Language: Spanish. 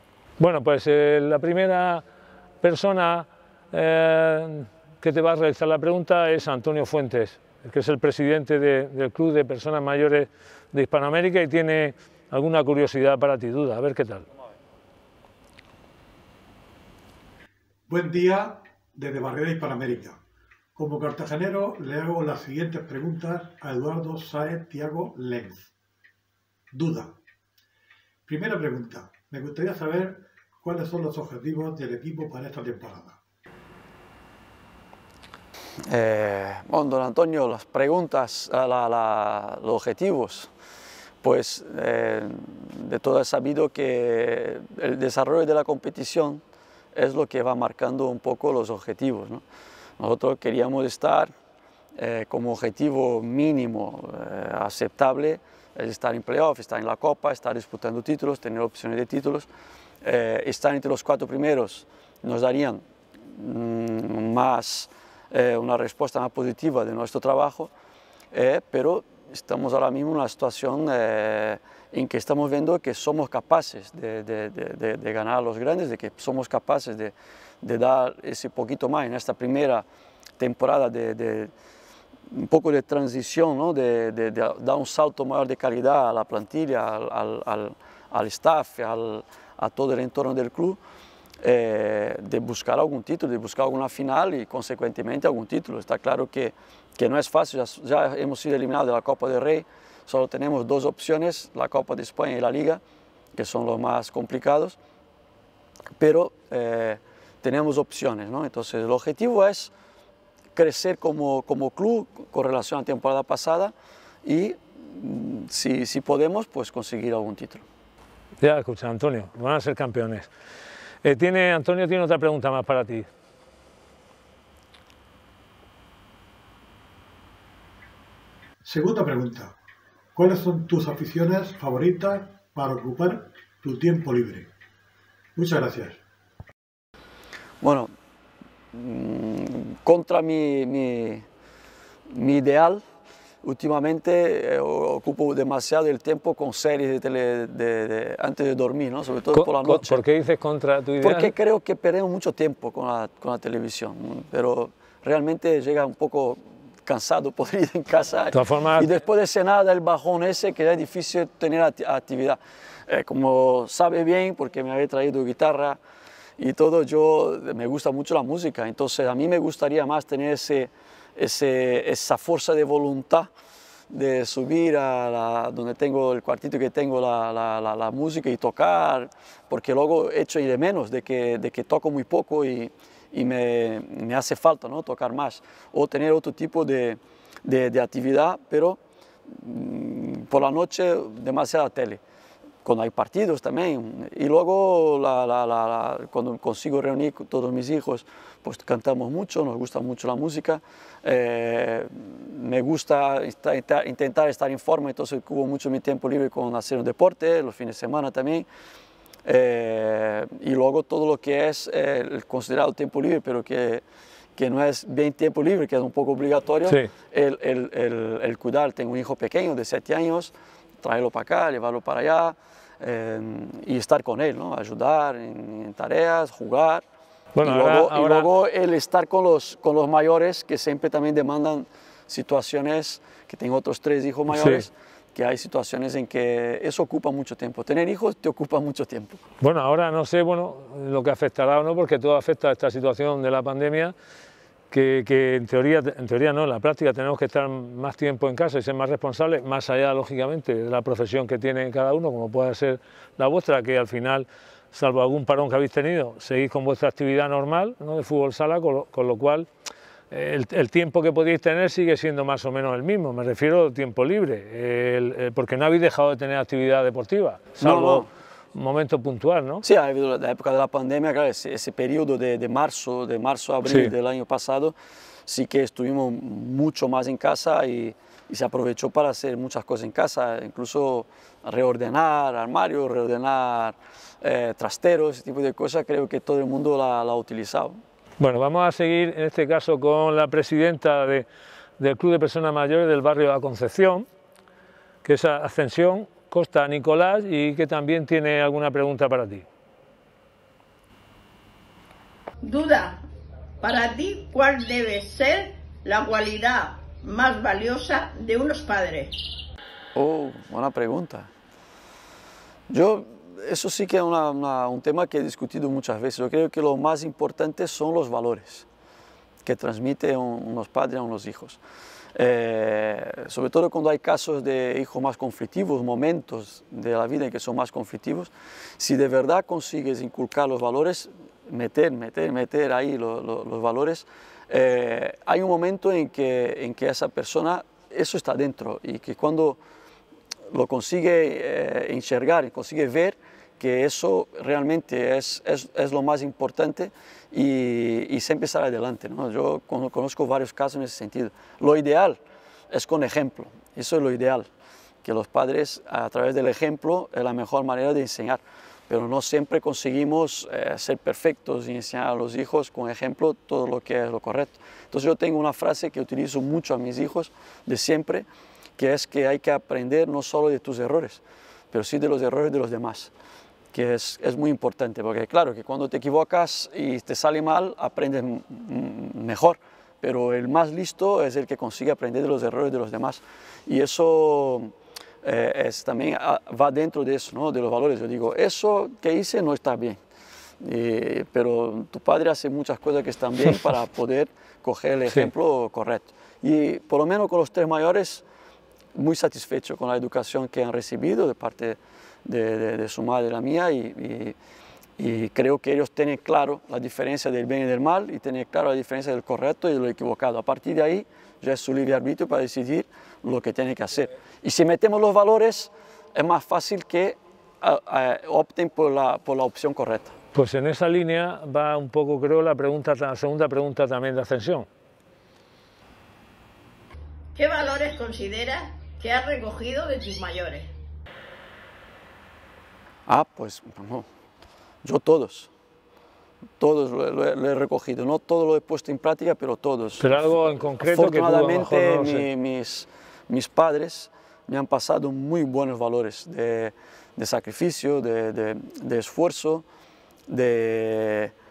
Bueno, pues eh, la primera persona eh, que te va a realizar la pregunta es Antonio Fuentes que es el presidente del Club de Personas Mayores de Hispanoamérica y tiene alguna curiosidad para ti, duda, a ver qué tal. Buen día desde Barrera Hispanoamérica. Como cartagenero le hago las siguientes preguntas a Eduardo Saez Tiago Lenz. Duda. Primera pregunta. Me gustaría saber cuáles son los objetivos del equipo para esta temporada. Eh, bueno, don Antonio, las preguntas, los objetivos, pues eh, de todo es sabido que el desarrollo de la competición es lo que va marcando un poco los objetivos. Nosotros queríamos estar eh, como objetivo mínimo aceptable, es estar en playoff, estar en la Copa, estar disputando títulos, tener opciones de títulos, estar entre los cuatro primeros nos darían mm, más eh, una respuesta más positiva de nuestro trabajo, eh, pero estamos ahora mismo en una situación eh, en que estamos viendo que somos capaces de, de, de, ganar a los grandes, de que somos capaces de, dar ese poquito más en esta primera temporada de, un poco de transición, ¿no? de, dar un salto mayor de calidad a la plantilla, al, al, al staff, al, a todo el entorno del club. Eh, de buscar algún título, de buscar alguna final y consecuentemente algún título. Está claro que, que no es fácil, ya, hemos sido eliminados de la Copa del Rey, solo tenemos dos opciones, la Copa de España y la Liga, que son los más complicados, pero eh, tenemos opciones. ¿no? Entonces el objetivo es crecer como, como club con relación a la temporada pasada y mm, si, si podemos, pues conseguir algún título. Ya, escucha, Antonio, van a ser campeones. Eh, tiene, Antonio tiene otra pregunta más para ti. Segunda pregunta. ¿Cuáles son tus aficiones favoritas para ocupar tu tiempo libre? Muchas gracias. Bueno, mm, contra mi, mi, mi ideal, últimamente eh, ocupo demasiado el tiempo con series de tele de, antes de dormir, ¿no? sobre todo por la noche. ¿Por qué dices contra tu idea? Porque creo que perdemos mucho tiempo con la, con la televisión, pero realmente llega un poco cansado por ir en casa y después de cenar el bajón ese que es difícil tener actividad. Eh, como sabe bien, porque me había traído guitarra y todo, yo me gusta mucho la música, entonces a mí me gustaría más tener ese ese, esa fuerza de voluntad de subir a donde tengo el cuartito que tengo la, la, la, música y tocar, porque luego echo de menos de que, de que toco muy poco y, y me, me, hace falta ¿no? tocar más, o tener otro tipo de, de, de actividad, pero mmm, por la noche demasiada tele cuando hay partidos también. Y luego la, la, la, cuando consigo reunir con todos mis hijos, pues cantamos mucho, nos gusta mucho la música. Eh, me gusta intentar estar en forma, entonces cubo mucho mi tiempo libre con hacer un deporte, los fines de semana también. Eh, y luego todo lo que es eh, el considerado tiempo libre, pero que, que, no es bien tiempo libre, que es un poco obligatorio, el, el, el, el, cuidar. Tengo un hijo pequeño de 7 años, traerlo para acá, llevarlo para allá y estar con él, ¿no? ayudar en, en tareas, jugar. Bueno, y, ahora- luego, y ahora- luego el estar con los, con los mayores que siempre también demandan situaciones, que tengo otros tres hijos mayores, que hay situaciones en que eso ocupa mucho tiempo. Tener hijos te ocupa mucho tiempo. Bueno, ahora no sé bueno, lo que afectará o no, porque todo afecta a esta situación de la pandemia, que, que en, teoría, en teoría no, en la práctica tenemos que estar más tiempo en casa y ser más responsables, más allá, lógicamente, de la profesión que tiene cada uno, como puede ser la vuestra, que al final, salvo algún parón que habéis tenido, seguís con vuestra actividad normal ¿no? de fútbol sala, con lo, con lo cual el, el tiempo que podéis tener sigue siendo más o menos el mismo, me refiero al tiempo libre, el- el- porque no habéis dejado de tener actividad deportiva, salvo no. Momento puntual, ¿no? Sí, ha habido la época de la pandemia, claro, ese, ese periodo de, de marzo, de marzo a abril Sí. del año pasado, sí que estuvimos mucho más en casa y, y se aprovechó para hacer muchas cosas en casa, incluso reordenar armarios, reordenar eh, trasteros, ese tipo de cosas, creo que todo el mundo la, la ha utilizado. Bueno, vamos a seguir en este caso con la presidenta de- del Club de Personas Mayores del barrio la Concepción, que es Ascensión Costa Nicolás y que también tiene alguna pregunta para ti. Duda, para ti, ¿cuál debe ser la cualidad más valiosa de unos padres? Oh, buena pregunta. Yo, eso sí que es una- una- un tema que he discutido muchas veces. Yo creo que lo más importante son los valores que transmiten un- unos padres a unos hijos. Eh, sobre todo cuando hay casos de hijos más conflictivos, momentos de la vida en que son más conflictivos, si de verdad consigues inculcar los valores, meter, meter, meter ahí lo- lo- los valores, eh, hay un momento en que, en que esa persona, eso está dentro y que cuando lo consigue eh, enxergar consigue ver que eso realmente es, es, es lo más importante y, y siempre sale adelante. ¿no? Yo cono- conozco varios casos en ese sentido. Lo ideal es con ejemplo, eso es lo ideal, que los padres a través del ejemplo es la mejor manera de enseñar, pero no siempre conseguimos eh, ser perfectos y enseñar a los hijos con ejemplo todo lo que es lo correcto. Entonces yo tengo una frase que utilizo mucho a mis hijos de siempre, que es que hay que aprender no solo de tus errores, pero sí de los errores de los demás, que es, es muy importante, porque claro que cuando te equivocas y te sale mal, aprendes mejor, pero el más listo es el que consigue aprender de los errores de los demás. Y eso eh, es, también ah, va dentro de eso, ¿no? de los valores. Yo digo, eso que hice no está bien, Eh, pero tu padre hace muchas cosas que están bien para poder coger el Sí. ejemplo correcto. Y por lo menos con los tres mayores, muy satisfecho con la educación que han recibido de parte de, de- de su madre y la mía y, y- y creo que ellos tienen claro la diferencia del bien y del mal y tienen claro la diferencia del correcto y de lo equivocado. A partir de ahí ya es su libre arbitrio para decidir lo que tiene que hacer. Y si metemos los valores, es más fácil que opten por la, por la opción correcta. Pues en esa línea va un poco, creo, la, pregunta, la segunda pregunta también de Ascensión. ¿Qué valores consideras que has recogido de tus mayores? Ah, pues no, yo todos, todos lo, lo he- lo he recogido, no todo lo he puesto en práctica, pero todos. Pero algo en concreto que tú a lo Afortunadamente mejor no sé. mi- mis, mis padres me han pasado muy buenos valores de, de sacrificio, de, de- de esfuerzo, de